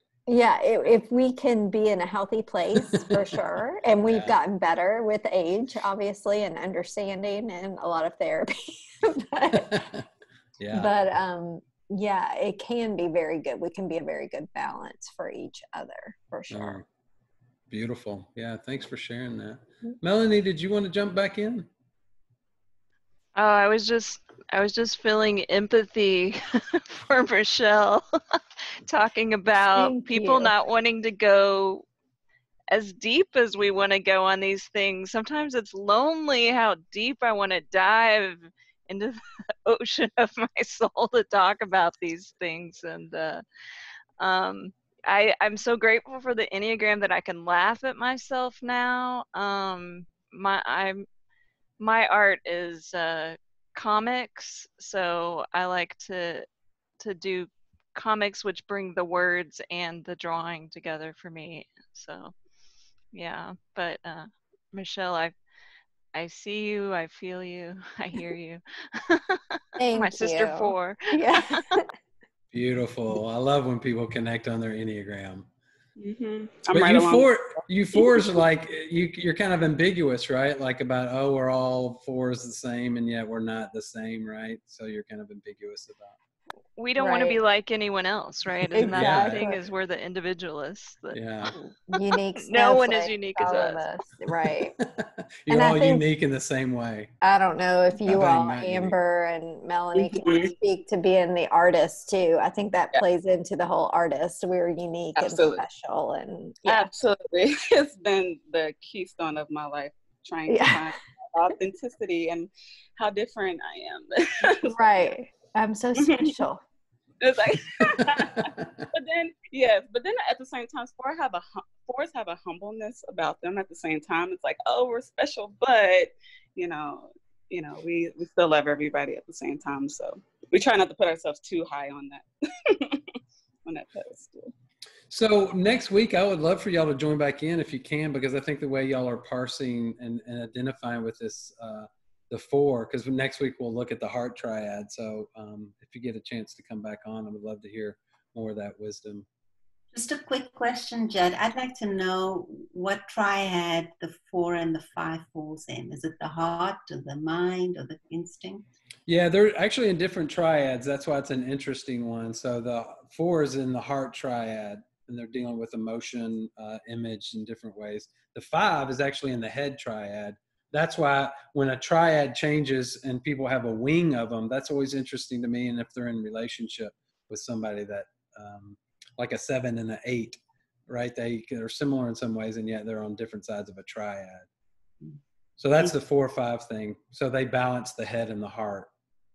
Yeah, i- if we can be in a healthy place, for sure, and we've Yeah. gotten better with age, obviously, and understanding, and a lot of therapy. but, yeah but um, yeah, it can be very good. We can be a very good balance for each other, for sure. Oh, beautiful yeah thanks for sharing that Mhm. melanie did you want to jump back in Oh, I was just I was just feeling empathy for Michelle, talking about Thank people you. not wanting to go as deep as we want to go on these things. Sometimes it's lonely how deep I want to dive into the ocean of my soul to talk about these things. And uh, um, I, I'm so grateful for the Enneagram that I can laugh at myself now. Um, my I'm my art is uh, comics, so I like to to do comics which bring the words and the drawing together for me. So yeah, but uh, Michelle, I I see you, I feel you, I hear you. Thank my sister you. four. Yeah. Beautiful. I love when people connect on their Enneagram. Hmm I'm but right you along. four, you fours are like you. You're kind of ambiguous, right? Like about oh, we're all fours the same, and yet we're not the same, right? So you're kind of ambiguous about. We don't want to be like anyone else, right? Isn't that the thing? Is we're the individualists. That, Yeah. unique. No one is unique as all of us. Right. you're And all think- unique in the same way. I don't know if you all, Matt, you? Amber and Melanie, can Mhm. speak to being the artist too. I think that Yeah. plays into the whole artist. We're unique Absolutely. and special, and yeah, Absolutely. It's been the keystone of my life, trying Yeah. to find authenticity and how different I am. right. I'm so special. It's like, but then yes, but then at the same time, four have a fours have a humbleness about them. At the same time, it's like, oh, we're special, but you know, you know, we we still love everybody at the same time. So we try not to put ourselves too high on that on that pedestal. So next week, I would love for y'all to join back in if you can, because I think the way y'all are parsing and, and identifying with this, uh, the four, because next week we'll look at the heart triad. So um, if you get a chance to come back on, I would love to hear more of that wisdom. Just a quick question, Jed. I'd like to know what triad the four and the five falls in. Is it the heart or the mind or the instinct? Yeah, they're actually in different triads. That's why it's an interesting one. So the four is in the heart triad, and they're dealing with emotion, uh, image in different ways. The five is actually in the head triad. That's why when a triad changes and people have a wing of them, that's always interesting to me. And if they're in relationship with somebody that, um, like a seven and an eight, right? They are similar in some ways, and yet they're on different sides of a triad. So that's the four or five thing. So they balance the head and the heart.